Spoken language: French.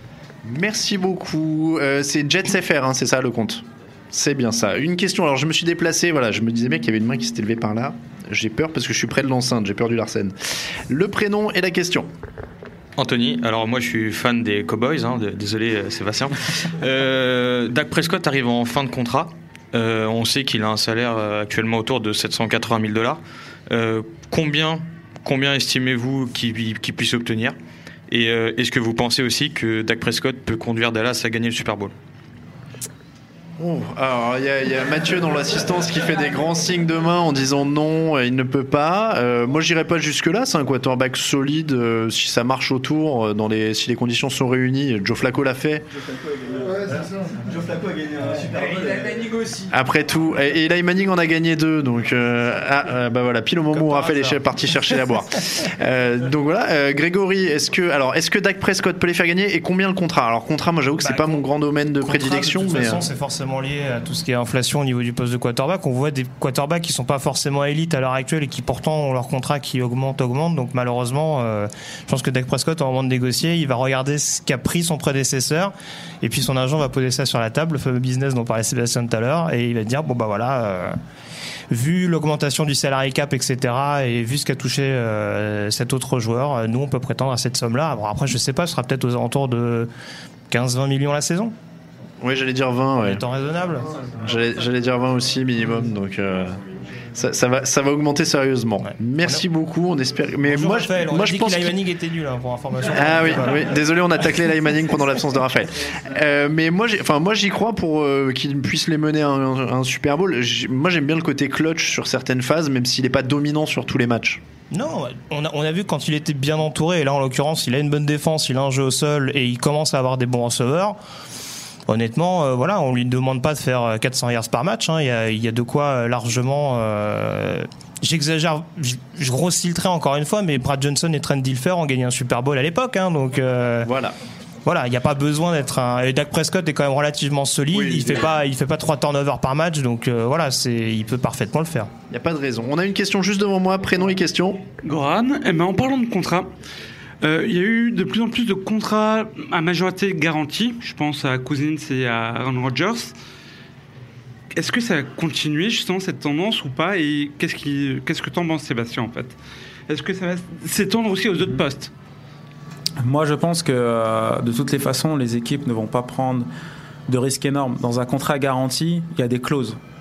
Merci beaucoup. Euh, c'est Jets FR, hein, c'est ça le compte? C'est bien ça. Une question. Alors, je me suis déplacé. Voilà, je me disais bien qu'il y avait une main qui s'était levée par là. J'ai peur parce que je suis près de l'enceinte. J'ai peur du Larsen. Le prénom et la question. Anthony, alors moi je suis fan des Cowboys, hein, désolé euh, Sébastien. Euh, Dak Prescott arrive en fin de contrat. Euh, on sait qu'il a un salaire actuellement autour de 780 000 dollars. Combien, combien estimez-vous qu'il puisse obtenir? Et est-ce que vous pensez aussi que Dak Prescott peut conduire Dallas à gagner le Super Bowl? Oh, alors, il y, a- y a Mathieu dans l'assistance qui fait des grands signes de main en disant non, il ne peut pas. Euh, moi, j'irai pas jusque-là. C'est un quarterback solide. euh, si ça marche autour, euh, dans les, si les conditions sont réunies, Joe Flacco l'a fait. Après tout, et, et Eli Manning en a gagné deux, donc euh, ah, bah voilà, pile au moment où Raphaël est parti chercher la boire. Euh, donc voilà, euh, Grégory, est-ce que alors est-ce que Dak Prescott peut les faire gagner et combien le contrat? Alors contrat, moi j'avoue que c'est Bah, pas mon grand domaine de Contrat, prédilection, de toute mais façon, euh, c'est forcément lié à tout ce qui est inflation au niveau du poste de quarterback. On voit des quarterbacks qui sont pas forcément élites à l'heure actuelle et qui pourtant ont leur contrat qui augmente, augmente. Donc malheureusement, euh, je pense que Dak Prescott, au moment de négocier, il va regarder ce qu'a pris son prédécesseur et puis son agent va poser ça sur la table, le fameux business dont parlait Sébastien tout à l'heure, et il va dire bon bah voilà. euh, Vu l'augmentation du salary cap, etc., et vu ce qu'a touché euh, cet autre joueur, nous on peut prétendre à cette somme-là. Bon, après, je sais pas, ce sera peut-être aux alentours de 15-20 millions la saison. Oui, j'allais dire 20, ouais. Étant raisonnable. J'allais dire 20 aussi minimum, donc euh, ça, ça va, ça va augmenter sérieusement. Ouais. Merci beaucoup, on espère. Mais Bonjour, moi, je, Raphaël, on moi a je dit pense que Manning était nul hein, pour information. Ah oui, oui, désolé, on a taclé Manning pendant l'absence de Raphaël. Euh, mais moi, enfin moi, j'y crois pour euh, qu'il puisse les mener à un, un Super Bowl. Moi, j'aime bien le côté clutch sur certaines phases, même s'il n'est pas dominant sur tous les matchs. Non, on a, on a vu quand il était bien entouré, et là en l'occurrence, il a une bonne défense, il a un jeu au sol et il commence à avoir des bons receveurs. Honnêtement, euh, voilà, on lui demande pas de faire euh, 400 yards par match. hein. Il, y a, il y a de quoi euh, largement. euh, J'exagère, je, grossis le trait encore une fois, mais Brad Johnson et Trent Dilfer ont gagné un Super Bowl à l'époque, hein, donc. euh, Voilà. Voilà, il n'y a pas besoin d'être un. Et Dak Prescott est quand même relativement solide. Oui, il fait pas, il fait pas trois turnovers par match, donc euh, voilà, c'est, il peut parfaitement le faire. Il n'y a pas de raison. On a une question juste devant moi, prénom et question. Goran, eh ben, en parlant de contrat, euh, il y a eu de plus en plus de contrats à majorité garantie. Je pense à Cousins et à Aaron Rodgers. Est-ce que ça a continué justement cette tendance ou pas? Et qu'est-ce, qui, qu'est-ce que t'en penses, Sébastien, en fait? Est-ce que ça va s'étendre aussi aux autres postes? Moi, je pense que euh, de toutes les façons, les équipes ne vont pas prendre de risques énormes. Dans un contrat garanti, il y a des clauses.